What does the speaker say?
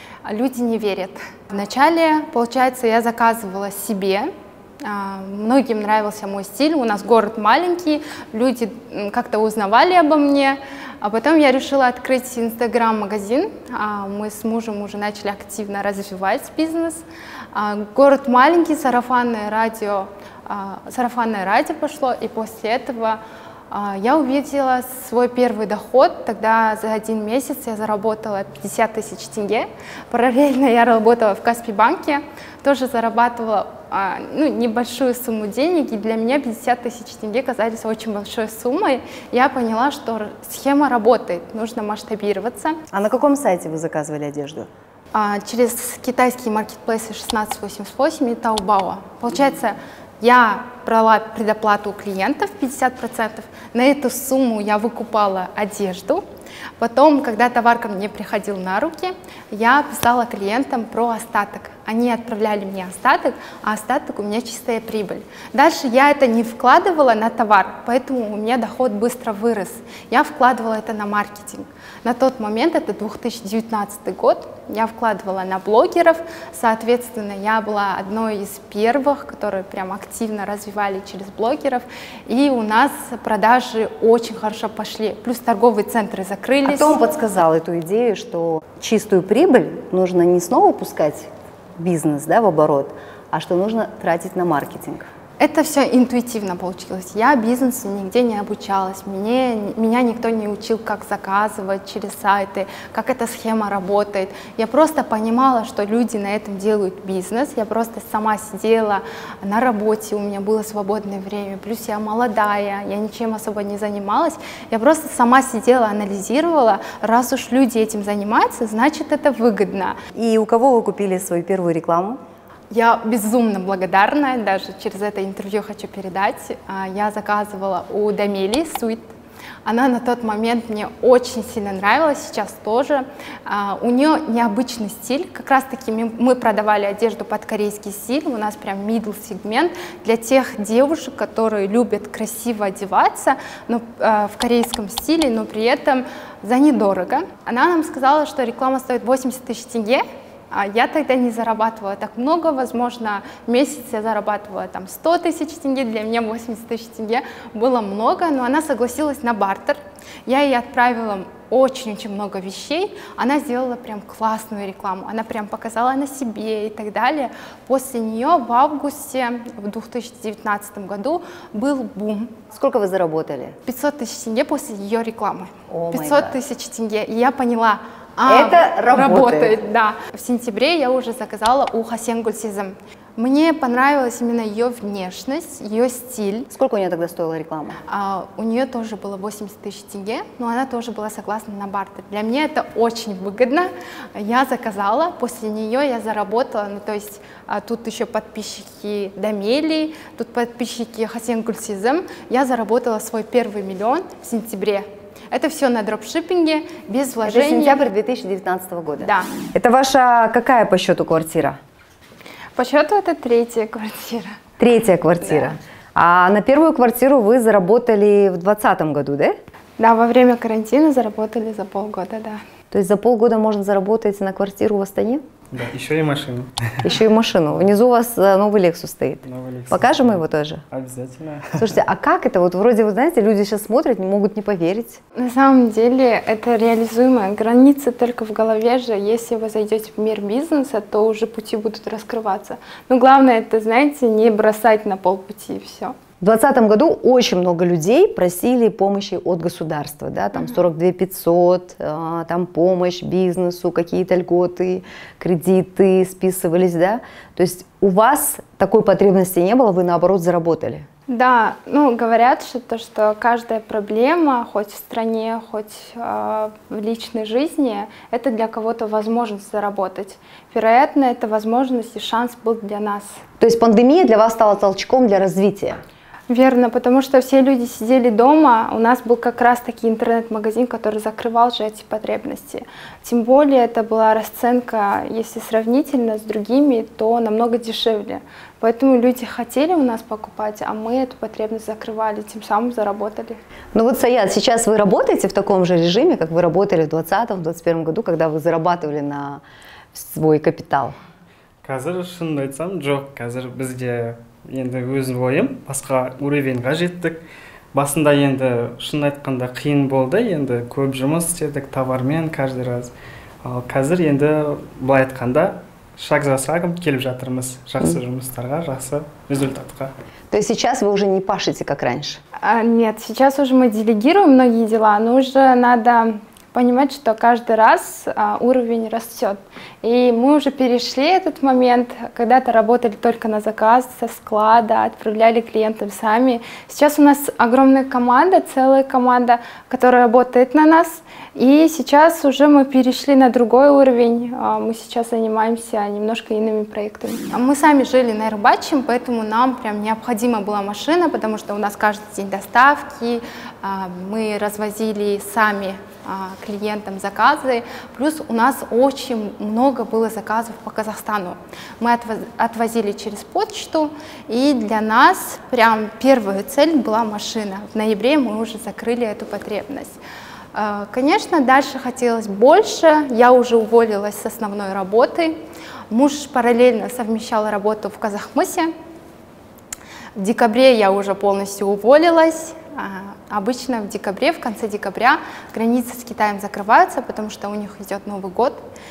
люди не верят. Вначале, получается, я заказывала себе, а, Многим нравился мой стиль, у нас город маленький, люди как-то узнавали обо мне, а потом я решила открыть инстаграм-магазин. А, мы с мужем уже начали активно развивать бизнес. А, город маленький, сарафанное радио, сарафанное радио пошло, и после этого я увидела свой первый доход, тогда за один месяц я заработала 50 тысяч тенге. Параллельно я работала в Каспи банке, тоже зарабатывала а, ну, небольшую сумму денег, и для меня 50 тысяч тенге казались очень большой суммой. Я поняла, что схема работает, нужно масштабироваться. А на каком сайте вы заказывали одежду? А, через китайские маркетплейсы 1688 и Taobao. Получается, я брала предоплату у клиентов 50%, на эту сумму я выкупала одежду, Потом, когда товар ко мне приходил на руки, я писала клиентам про остаток. Они отправляли мне остаток, а остаток у меня чистая прибыль. Дальше я это не вкладывала на товар, поэтому у меня доход быстро вырос. Я вкладывала это на маркетинг. На тот момент, это 2019 год, я вкладывала на блогеров, соответственно, я была одной из первых, которые прям активно развивали через блогеров, и у нас продажи очень хорошо пошли, плюс торговые центры закрылись. А кто вам подсказал эту идею, что чистую прибыль нужно не снова пускать бизнес, да, в оборот, а что нужно тратить на маркетинг? Это все интуитивно получилось. Я бизнесу нигде не обучалась, мне, меня никто не учил, как заказывать через сайты, как эта схема работает. Я просто понимала, что люди на этом делают бизнес. Я просто сама сидела на работе, у меня было свободное время, плюс я молодая, я ничем особо не занималась. Я просто сама сидела, анализировала, раз уж люди этим занимаются, значит это выгодно. И у кого вы купили свою первую рекламу? Я безумно благодарна, даже через это интервью хочу передать. А, я заказывала у Дамели Суит. Она на тот момент мне очень сильно нравилась, сейчас тоже. А, у нее необычный стиль. Как раз таки мы продавали одежду под корейский стиль. У нас прям middle сегмент для тех девушек, которые любят красиво одеваться но, а, в корейском стиле, но при этом за недорого. Она нам сказала, что реклама стоит 80 тысяч тенге, я тогда не зарабатывала так много, возможно, в месяц я зарабатывала там 100 тысяч тенге, для меня 80 тысяч тенге было много, но она согласилась на бартер. Я ей отправила очень-очень много вещей. Она сделала прям классную рекламу. Она прям показала на себе и так далее. После нее в августе в 2019 году был бум. Сколько вы заработали? 500 тысяч тенге после ее рекламы. Май 500 гад. тысяч тенге. И я поняла, а, Это работает. да. В сентябре я уже заказала у Хасен Гульсизм. Мне понравилась именно ее внешность, ее стиль. Сколько у нее тогда стоила реклама? А, у нее тоже было 80 тысяч тенге, но она тоже была согласна на бартер. Для меня это очень выгодно. Я заказала, после нее я заработала, ну то есть а, тут еще подписчики Дамели, тут подписчики Хасен Гульсизм. Я заработала свой первый миллион в сентябре. Это все на дропшиппинге, без Это вложений. сентябрь 2019 года. Да. Это ваша какая по счету квартира? По счету это третья квартира. Третья квартира. А на первую квартиру вы заработали в 2020 году, да? Да, во время карантина заработали за полгода, да. То есть за полгода можно заработать на квартиру в Астане? Да, еще и машину. Еще и машину. Внизу у вас э, новый Lexus стоит. Новый Lexus. Покажем его тоже? Обязательно. Слушайте, а как это? Вот вроде, вы знаете, люди сейчас смотрят, не могут не поверить. На самом деле это реализуемо. Границы только в голове же. Если вы зайдете в мир бизнеса, то уже пути будут раскрываться. Но главное это, знаете, не бросать на полпути и все. В 2020 году очень много людей просили помощи от государства, да, там 42 500, э, там помощь бизнесу, какие-то льготы, кредиты списывались, да. То есть у вас такой потребности не было, вы наоборот заработали. Да, ну говорят, что то, что каждая проблема, хоть в стране, хоть э, в личной жизни, это для кого-то возможность заработать. Вероятно, эта возможность и шанс был для нас. То есть пандемия для вас стала толчком для развития. Верно, потому что все люди сидели дома, у нас был как раз-таки интернет-магазин, который закрывал же эти потребности. Тем более это была расценка, если сравнительно с другими, то намного дешевле. Поэтому люди хотели у нас покупать, а мы эту потребность закрывали, тем самым заработали. Ну вот, Саят, сейчас вы работаете в таком же режиме, как вы работали в 2020-2021 году, когда вы зарабатывали на свой капитал? Қазір шынымды айтсам жоқ бізде енді өзім ойым басқа уровеньға жеттік. Басында енді шын айтқанда қиын болды енді көп жұмыс істедік товармен каждый раз ал қазір енді былай айтқанда шаг за шагом келіп жатырмыз. Жақсы жұмыстарға жақсы результатқа. То есть сейчас вы уже не пашете, как раньше? А, нет, сейчас уже мы делегируем многие дела, но уже надо понимать, что каждый раз а, уровень растет. И мы уже перешли этот момент, когда-то работали только на заказ, со склада, отправляли клиентам сами. Сейчас у нас огромная команда, целая команда, которая работает на нас. И сейчас уже мы перешли на другой уровень. А, Мы сейчас занимаемся немножко иными проектами. А Мы сами жили на Ирбачем, поэтому нам прям необходима была машина, потому что у нас каждый день доставки, а, мы развозили сами клиентам заказы. Плюс у нас очень много было заказов по Казахстану. Мы отвоз- отвозили через почту, и для нас прям первая цель была машина. В ноябре мы уже закрыли эту потребность. А, Конечно, дальше хотелось больше. Я уже уволилась с основной работы. Муж параллельно совмещал работу в Казахмысе. В декабре я уже полностью уволилась. А, Обычно в декабре, в конце декабря границы с Китаем закрываются, потому что у них идет Новый год.